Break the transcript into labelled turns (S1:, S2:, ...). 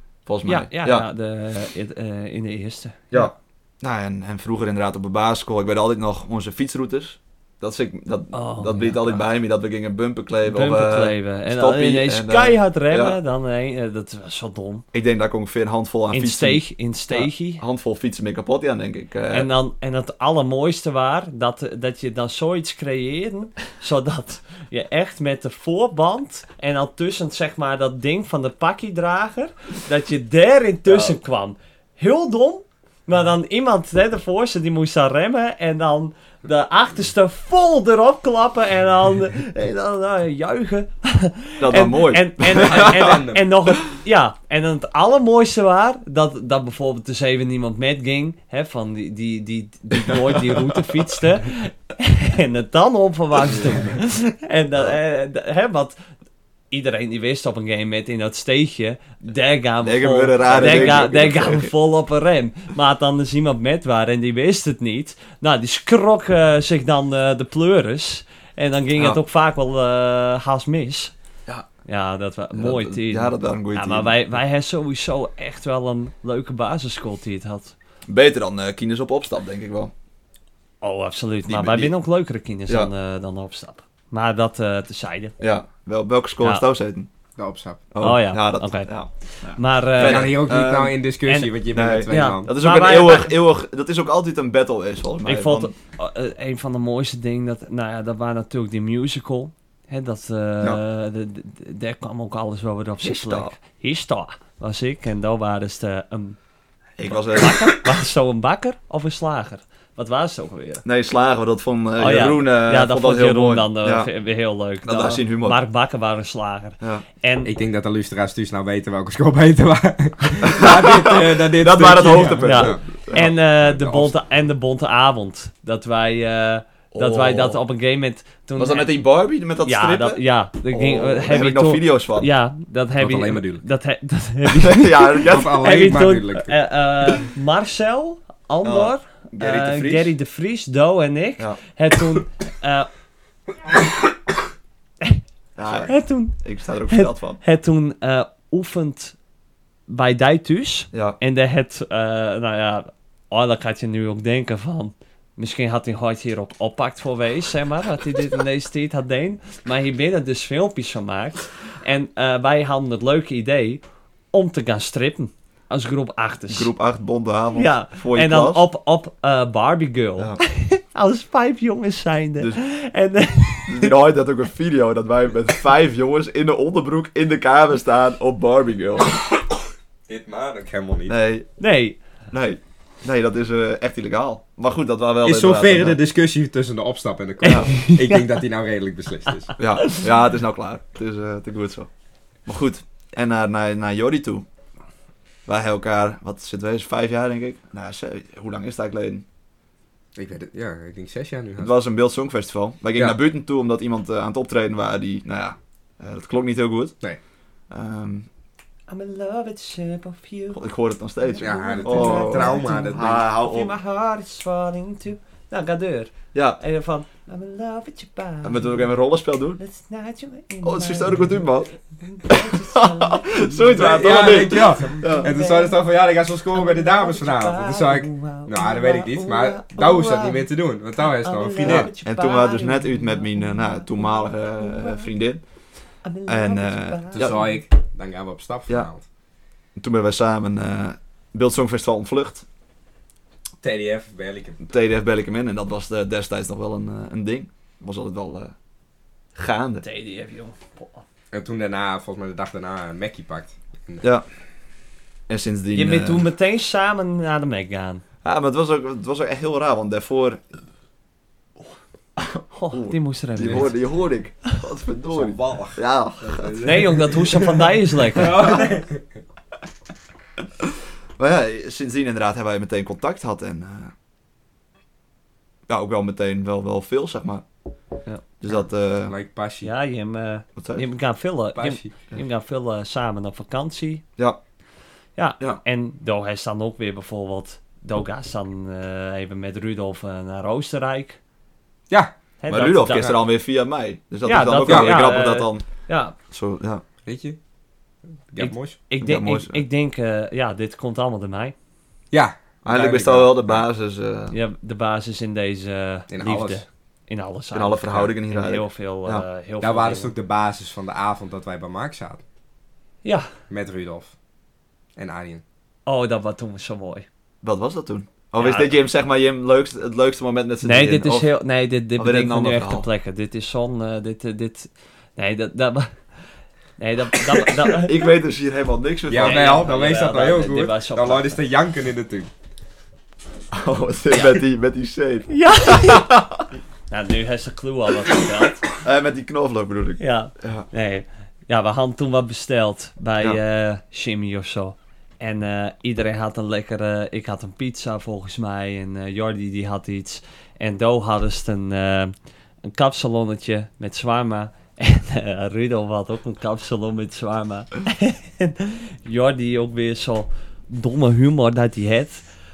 S1: Volgens
S2: ja,
S1: mij.
S2: ja, ja, de, in- eh, in de eerste.
S1: Ja. Nou, en, en vroeger inderdaad op de basisschool. Ik weet altijd nog onze fietsroutes. Dat, zit- dat,
S2: Oh,
S1: dat bleef
S2: ja.
S1: altijd bij me. Dat we gingen bumper kleven. of,
S2: Bumper
S1: eh,
S2: kleven. En dan
S1: stoppie
S2: ineens
S1: en, eh,
S2: keihard remmen,
S1: ja.
S2: dan nee, eh, dat was zo dom.
S1: ik denk dat ik ongeveer een handvol aan
S2: In
S1: fietsen...
S2: steeg, in steegie.
S1: handvol fietsen mee kapot, ja, denk ik. Eh,
S2: En, dan, en het allermooiste waar, dat, dat je dan zoiets creëerde, zodat je echt met de voorband en dan tussen zeg maar dat ding van de pakkiedrager, dat je daar intussen kwam. Heel dom, maar dan iemand, hè, de voorste, die moest dan remmen en dan de achterste vol erop klappen en dan, en dan eh, juichen.
S1: dat was
S2: En,
S1: mooi.
S2: En, en, en, en, en- en nog het, ja, en dan het allermooiste waar, dat, dat bijvoorbeeld dus even niemand met ging, hè, van die, die, die, die nooit die route fietste, en het dan onverwachts doen. En dat, eh, dat- hè, want iedereen die wist op een game met in dat steegje, daar gaan we
S1: Daar
S2: vol,
S1: gebeuren rare
S2: daar
S1: dingen
S2: ga-
S1: in dat
S2: daar gaan we
S1: steegje.
S2: vol op een rem. Maar dan is iemand met waar en die wist het niet, nou, die skrok eh, zich dan eh, de pleuris. En dan ging
S1: Ja.
S2: het ook vaak wel eh haast mis.
S1: Ja.
S2: Ja, dat was
S1: Ja,
S2: mooi
S1: dat-
S2: team.
S1: Ja, dat was een goede
S2: Ja,
S1: team.
S2: maar wij, wij hebben sowieso echt wel een leuke basisschool die het had.
S1: Beter dan eh Kines op opstap, denk ik wel.
S2: Oh, absoluut.
S1: Die-
S2: maar wij
S1: die-
S2: winnen ook leukere kinderen
S1: Ja.
S2: dan, eh dan opstap. Maar dat eh tezijde.
S1: Ja. Wel, welke school
S2: Ja.
S1: is Toos heten?
S3: De opstap.
S2: Oh ja,
S1: dat,
S2: oké.
S1: ja.
S2: Maar
S3: We
S2: eh,
S3: gaan hier ook niet
S1: Ehm,
S3: nou in discussie,
S2: en-
S3: want je
S1: Nee.
S3: bent met twee
S2: Ja.
S3: man.
S1: Dat is
S2: Maar
S1: ook een
S2: wij-
S1: eeuwig, eeuwig... Dat is ook altijd een battle is, volgens mij.
S2: ik vond
S1: Want-
S2: eh, eh, een van de mooiste dingen, dat, nou ja, dat waren natuurlijk die musical. Hè, dat, eh, de- de- de- daar kwam ook alles wel weer op zijn
S1: Hista.
S2: plek. Hista was ik en daar waren ze eh, een,
S1: Ik was... eh
S2: was het zo een bakker of een slager? Wat was het ook alweer?
S1: nee, slagen we dat van eh
S2: Oh ja.
S1: Jeroen. eh,
S2: ja, dat vond
S1: heel
S2: Jeroen
S1: mooi.
S2: dan eh,
S1: Ja.
S2: weer heel leuk.
S1: Dat
S2: Dan,
S1: was zijn humor.
S2: Mark Bakker was een slager.
S1: Ja.
S2: En
S3: Ik denk dat de luisteraars dus nou weten welke scoop beter waren. Na dit, eh, na dit
S1: Dat waren het
S3: stukje,
S1: hoogtepunt.
S3: ja.
S2: Ja.
S3: Ja.
S2: En, eh, de
S3: Ja,
S2: bonte, en de bonte avond. Dat wij, eh, dat, wij dat op een gegeven moment... Toen
S1: Oh. Was dat met die Barbie? Met dat
S2: ja,
S1: strippen?
S2: dat, ja, dat ging,
S1: Oh,
S2: heb
S1: daar heb
S2: je
S1: ik nog
S2: toen-
S1: video's van.
S2: Ja, dat heb
S3: Wordt
S2: je...
S3: alleen maar duidelijk.
S2: Dat, he, dat heb je...
S1: ja, ja.
S3: Of
S2: heb je
S3: alleen maar
S2: toen,
S3: duidelijk. Oh,
S2: eh, eh, Marcel, Andor, eh,
S1: Gerrit de Vries.
S2: Gerry de Vries, Do en ik.
S1: Ja.
S2: Het toen... eh,
S1: Ja,
S2: het toen,
S1: ik sta er ook versteld van.
S2: het toen eh, oefend bij Dijtus.
S1: Ja.
S2: En de het, eh, nou ja, oh, dan gaat je nu ook denken van. Misschien had hij ooit hierop oppakt voor wees, zeg maar. Dat hij dit in deze tijd had deen. Maar hier binnen dus filmpjes van maakt. En eh, wij hadden het leuke idee om te gaan strippen. Als groep achters.
S1: Groep 8, bonde avond.
S2: ja.
S1: Voor je
S2: En dan
S1: klas.
S2: op, op eh, Barbie Girl.
S1: Ja.
S2: Als pijpjongens zijnde.
S1: Dus-
S2: En eh,
S1: Dus die Roy had ook een video dat wij met vijf jongens in de onderbroek in de kamer staan op Barbie Girl.
S3: Dit maak ik helemaal niet.
S1: Nee,
S2: nee.
S1: nee. Nee, dat is eh, echt illegaal. Maar goed, dat was wel...
S3: Is
S1: inderdaad
S3: zover de
S1: een-
S3: discussie tussen de opstap en de kwam. Ik denk dat die nou redelijk beslist is.
S1: eh, Ja, ja, het is nou klaar. Het is eh, te goed zo. Maar goed, en naar, naar, naar Jordi toe. Wij elkaar, wat zitten we eens, vijf jaar denk ik? Nou, ze- hoe lang is dat geleden?
S3: Ik weet het, ja, ik denk zes jaar nu.
S1: Het was een Beeld Songfestival. Wij gingen
S3: Ja.
S1: naar buiten toe omdat iemand eh, aan het optreden was die, nou ja, eh, dat klonk niet heel goed.
S3: Nee.
S1: Ehm,
S2: I'm in love with the shape of you.
S1: god, ik hoor het nog steeds.
S3: Ja, dat is
S1: Oh.
S3: een trauma. Dat
S1: Ah, hou
S2: If my
S1: op.
S2: heart is falling to... Nou, ga deur.
S1: Ja,
S2: En dan van... I'm in love with your body.
S1: en moeten we ook even een rollenspel doen?
S2: Let's not you in
S1: Oh, het
S2: my
S1: is zo goed doen, man.
S2: mind.
S1: Zoiets waar, toch?
S3: ja,
S1: of niet?
S3: weet je wel.
S1: Ja.
S3: En toen zei ze dan van, ja, ik ga zo scoren bij de dames vanavond. En toen zei ik, nou, dat weet ik niet. Maar nou is dat niet meer te doen. Want nou is het nog een vriendin.
S1: Ja, En toen waren we dus net uit met mijn eh, nou, toenmalige eh, vriendin. En, eh,
S3: Toen
S1: Ja.
S3: zei ik, dan gaan we op stap vanavond.
S1: En toen hebben wij samen eh Beeld Songfestival ontvlucht.
S3: TDF, Berlikum.
S1: TDF bel ik hem in en dat was eh, destijds nog wel een, eh, een ding. Was altijd wel eh, gaande.
S2: TDF, jong.
S3: En toen daarna, volgens mij de dag daarna, een Mackie pakt.
S1: En sindsdien...
S2: Je bent
S1: eh,
S2: toen meteen samen naar de Mac gaan.
S1: Ja, maar het was, ook, het was ook echt heel raar, want daarvoor...
S2: Goh, die moest er
S1: Die
S2: hebben.
S1: hoorde, die hoorde ik. Wat verdorie.
S3: ballig.
S1: Ja,
S2: Nee, jong, dat hoesje van Dij is lekker.
S1: maar ja, sindsdien inderdaad hebben wij meteen contact gehad en... eh, ja, ook wel meteen wel, wel veel, zeg maar.
S2: Ja.
S1: Dus dat... eh,
S3: Like passie.
S2: Ja, Jim, eh,
S1: wat zei je?
S2: Jim gaan veel, eh, Jim,
S3: Passie.
S2: Jim gaan veel eh, samen op vakantie.
S1: Ja.
S2: Ja,
S1: Ja.
S2: en Do hij dan ook weer bijvoorbeeld... Do gaat dan eh, even met Rudolf eh, naar Oostenrijk.
S3: Ja.
S2: Hè,
S1: Maar
S2: dat-
S1: Rudolf
S2: dat-
S1: is er alweer via mij. Dus dat
S2: Ja,
S1: is dan
S2: dat-
S1: ook wel weer
S2: ja,
S1: grappig
S2: eh,
S1: dat dan...
S2: Ja,
S1: Zo, ja.
S3: Weet je? Ja,
S2: Ik-
S3: moois.
S2: Ik
S1: Ja,
S2: denk,
S1: mooi
S2: ik,
S1: zo.
S2: ik denk eh, ja, dit komt allemaal door mij.
S3: Ja.
S1: Eigenlijk is dat wel de basis eh,
S2: Ja, de basis in deze eh,
S3: In
S2: liefde.
S3: alles.
S2: In alles.
S1: in alle
S2: eigenlijk.
S1: verhoudingen
S2: In
S1: hier eigenlijk.
S2: heel veel. eh,
S1: Ja.
S2: heel
S3: Daar
S2: veel
S3: waren ze
S2: dingen.
S3: ook de basis van de avond dat wij bij Mark zaten.
S2: Ja.
S3: Met Rudolf. En Arjen.
S2: Oh, dat was toen zo mooi.
S1: Wat was dat toen? Oh,
S2: Ja,
S1: is dit Jim, zeg maar, Jim, leukst, het leukste moment met z'n
S2: Nee,
S1: drieën?
S2: dit is
S1: Of-
S2: heel. Nee, dit, dit
S1: Oh, weer
S2: bedenk
S1: een
S2: ik me nu
S1: ander
S2: echt ter
S1: verhaal.
S2: plekke. Dit is zo'n. eh, dit, eh, dit. Nee, dat. dat nee, dat. dat, dat,
S1: Ik weet dus hier helemaal niks van.
S3: Ja,
S2: Nee,
S3: wel,
S2: ja,
S3: dan wees dat
S2: jawel,
S3: wel heel
S2: dat- dit was
S3: goed.
S2: zo
S3: Dan
S2: prachtig.
S3: Lloyd is te janken in de tuin.
S1: Oh, wat zit met die, met die zeep.
S2: nou, nu heeft ze clue al wat verteld.
S1: Eh, met die knoflook bedoel ik.
S2: ja.
S1: Ja.
S2: Nee. Ja, we hadden toen wat besteld bij eh
S1: Ja.
S2: Jimmy of zo. En eh, iedereen had een lekkere... Ik had een pizza volgens mij. En eh, Jordi die had iets. En Do hadden ze een, eh, een kapsalonnetje met zwarma. En eh Rudolf had ook een kapsalon met zwarma. en Jordi ook weer zo domme humor dat hij had.